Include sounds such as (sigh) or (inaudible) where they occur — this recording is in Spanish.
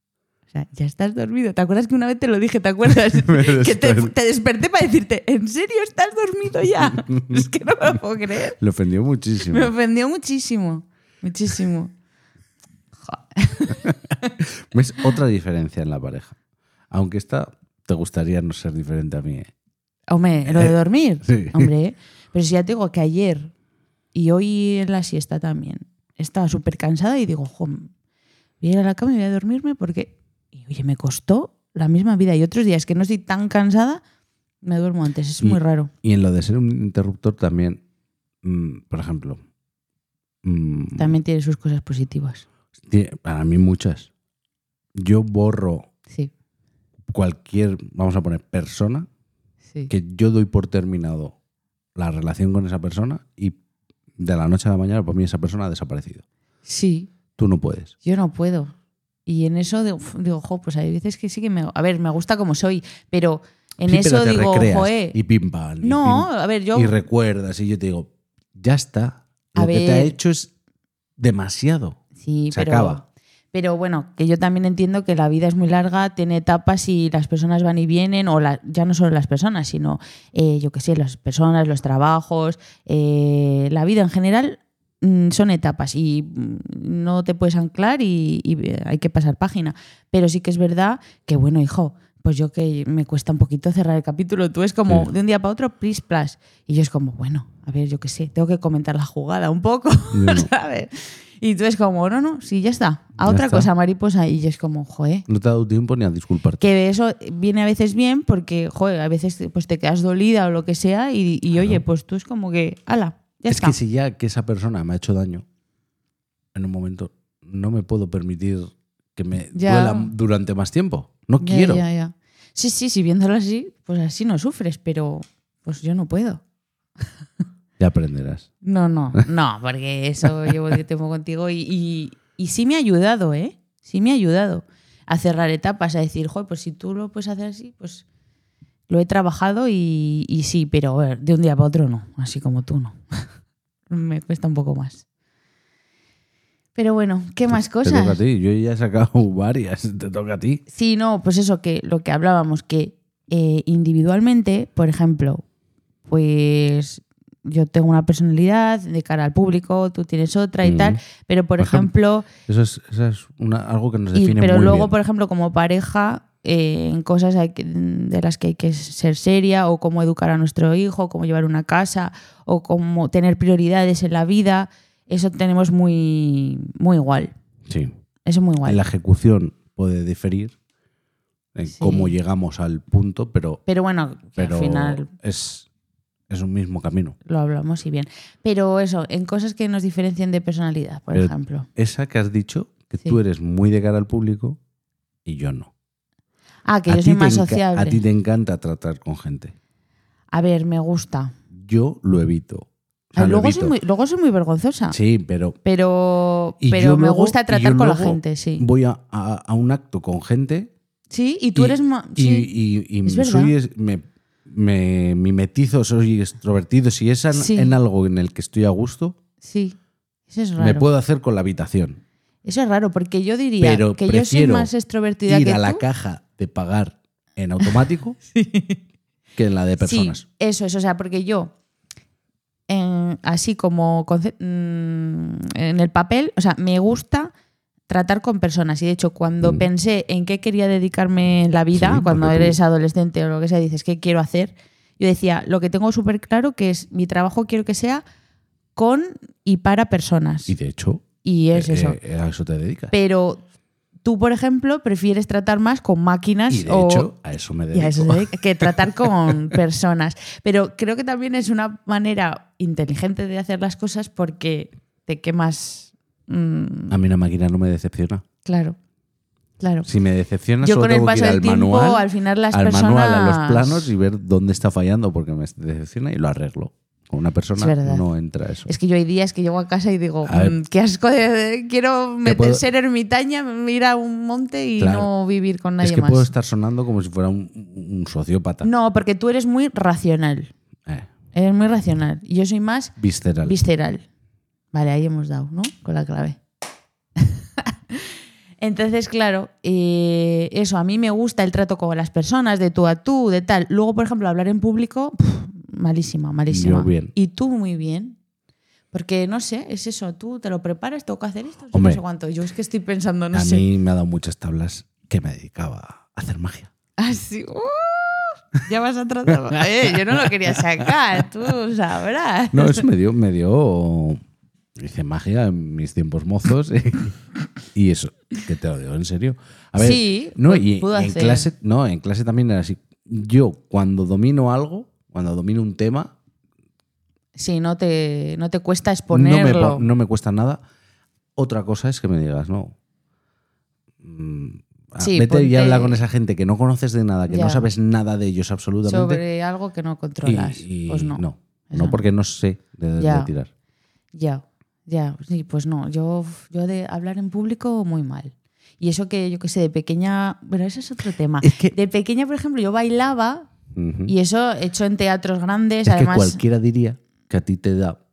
O sea, ya estás dormido. ¿Te acuerdas que una vez te lo dije? ¿Te acuerdas? (laughs) Me que te, desperté. te desperté para decirte, ¿en serio estás (laughs) dormido ya? es que no me lo puedo creer. Le ofendió muchísimo. Me ofendió muchísimo. Muchísimo. ¿Ves? Otra diferencia en la pareja. Aunque esta te gustaría no ser diferente a mí. ¿eh? Hombre, lo de dormir. sí. (laughs) Hombre, pero si ya te digo que ayer y hoy en la siesta también estaba súper cansada y digo, jo, voy a ir a la cama y voy a dormirme porque, y, oye, me costó la misma vida. Y otros días que no estoy tan cansada, me duermo antes. Es muy Y- raro. Y en lo de ser un interruptor también, mm, por ejemplo, mm, También tiene sus cosas positivas. tie- para mí muchas. Yo borro Sí, cualquier, vamos a poner, persona sí. que yo doy por terminado la relación con esa persona y de la noche a la mañana para mí esa persona ha desaparecido. Sí, Tú no puedes. yo no puedo. Y en eso digo, f- digo, jo, pues hay veces que sí que me... A ver, me gusta como soy, pero en Sí, pero eso te digo, recreas joe... y pim pam. y No, pim- a ver, yo... y recuerdas y yo te digo, ya está. Lo A que te ha ver. hecho es demasiado. Sí, Se pero, acaba. Pero bueno, que yo también entiendo que la vida es muy larga, tiene etapas y las personas van y vienen, o la- ya no solo las personas, sino eh, yo qué sé, las personas, los trabajos, eh, la vida en general mm, son etapas y mm, no te puedes anclar y, y eh, hay que pasar página. Pero sí que es verdad que, bueno, hijo, pues yo que me cuesta un poquito cerrar el capítulo, tú es como Sí. de un día para otro, plis, plas. Y yo es como, bueno, a ver, yo qué sé, tengo que comentar la jugada un poco, (laughs) Ya no. ¿sabes? Y tú es como, no, no, sí, ya está. A Ya otra está. cosa, mariposa. Y yo es como, joder. No te ha dado tiempo ni a disculparte. Que eso viene a veces bien porque, joder, a veces pues, te quedas dolida o lo que sea y, y, oye, pues tú es como que, ala, ya es está. que si ya que esa persona me ha hecho daño, en un momento no me puedo permitir que me Ya. duela durante más tiempo. No Ya, quiero. ya, ya. Sí, sí, sí, viéndolo así, pues así no sufres, pero pues yo no puedo. Ya aprenderás. No, no, no, porque eso llevo de tiempo contigo y, y, y sí me ha ayudado, ¿eh? Sí me ha ayudado a cerrar etapas, a decir, joder, pues si tú lo puedes hacer así, pues lo he trabajado y, y sí, pero a ver, de un día para otro no, así como tú no. (laughs) me cuesta un poco más. Pero bueno, ¿qué más Te toca a cosas? ti. Yo ya he sacado (laughs) varias. Te toca a ti. Sí, no, pues eso, que lo que hablábamos, que eh, individualmente, por ejemplo, pues yo tengo una personalidad de cara al público, tú tienes otra y Mm. tal, pero por Por ejemplo, Eso es, eso es una- algo que nos y- define pero muy luego, bien. por ejemplo, como pareja, eh, en cosas hay que- de las que hay que ser seria, o cómo educar a nuestro hijo, cómo llevar una casa, o cómo tener prioridades en la vida, eso tenemos muy, muy igual. Sí. Eso muy igual. En la ejecución puede diferir en Sí. cómo llegamos al punto, pero, Pero bueno, que pero al final es, es un mismo camino. lo hablamos y bien. Pero eso, en cosas que nos diferencian de personalidad, por Pero- ejemplo. Esa que has dicho, que Sí. tú eres muy de cara al público y yo no. Ah, que A yo ti soy te más enca- A ti sociable. te encanta tratar con gente. A ver, me gusta. Yo lo evito. O sea, Ay, lo luego, evito. soy muy, luego soy muy vergonzosa. Sí, pero Pero, Y pero yo me luego- gusta y tratar yo con la luego gente, sí. Voy a, a- a un acto con gente. Sí, y tú y- eres más. Y, y- y Es verdad. soy es- me, me mimetizo, soy extrovertido. Si es en, Sí. en algo en el que estoy a gusto, sí. Eso es me raro. puedo hacer con la habitación. Eso es raro, porque yo diría Pero que yo soy prefiero más extrovertida Ir que a la tú. caja de pagar (laughs) en automático que en la de personas. Sí, eso es, o sea, porque yo, en- así como conce- mm, en el papel, o sea, me gusta tratar con personas. Y de hecho, cuando Mm. pensé en qué quería dedicarme en la vida, Sí, cuando porque tú- eres adolescente o lo que sea, dices, ¿qué quiero hacer? Yo decía, lo que tengo súper claro que es mi trabajo quiero que sea con y para personas. Y Y, de hecho, es eh, eso. eh, a eso te dedicas. Pero tú, por ejemplo, prefieres tratar más con máquinas Y de o hecho, a eso me dedico. y a eso se dedica, (laughs) que tratar con personas. Pero creo que también es una manera inteligente de hacer las cosas porque te quemas. mm, A mí una máquina no me decepciona. claro, claro. Si me decepciona, Yo solo con el tengo que paso ir del al tiempo, manual, al final las al manual, a los personas- planos y ver dónde está fallando porque me decepciona y lo arreglo. Con una Es persona verdad. no entra eso. Es que yo hay días que llego a casa y digo, A ver. "Mm, qué asco, de, de- quiero meter- puedo- ser ermitaña, ir a un monte y Claro. no vivir con nadie Es que más. puedo estar sonando como si fuera un, un sociópata. No, porque tú eres muy racional. Eh, Eres muy racional. Y yo soy más visceral. Visceral. Vale, ahí hemos dado, ¿no? Con la clave. (laughs) Entonces, claro, eh, eso, a mí me gusta el trato con las personas, de tú a tú, de tal. Luego, por ejemplo, hablar en público, pf, malísima, malísima. Yo bien. Y tú muy bien. Porque, no sé, es eso, tú te lo preparas, tengo que hacer esto, yo Hombre. no sé cuánto. Yo es que estoy pensando, no a sé. mí me ha dado muchas tablas que me dedicaba a hacer magia. (laughs) Así, ¡uh! ya vas a (laughs) tratar. Eh, yo no lo quería sacar, tú sabrás. No, eso me dio, me dio. Hice magia en mis tiempos mozos. y eso, que te lo digo en serio. A ver, Sí, no, pu- y pudo en hacer. clase, no, en clase también era así. Yo, cuando domino algo, cuando domino un tema, Sí, no te, no te cuesta no me, exponerlo. po- no me cuesta nada. Otra cosa es que me digas, no. mm, ah, Sí, vete y ponte- habla con esa gente que no conoces de nada, que Ya. no sabes nada de ellos absolutamente. sobre algo que no y- controlas. y pues no. no, Eso no, no. porque no sé de dónde Ya. tirar. Ya, ya. Sí, pues no. Yo, yo de hablar en público muy mal. Y eso que yo que sé, de pequeña. Bueno, ese es otro tema. Es que- De pequeña, por ejemplo, yo bailaba Ujú. y eso hecho en teatros grandes. Es que además, cualquiera diría que a ti te da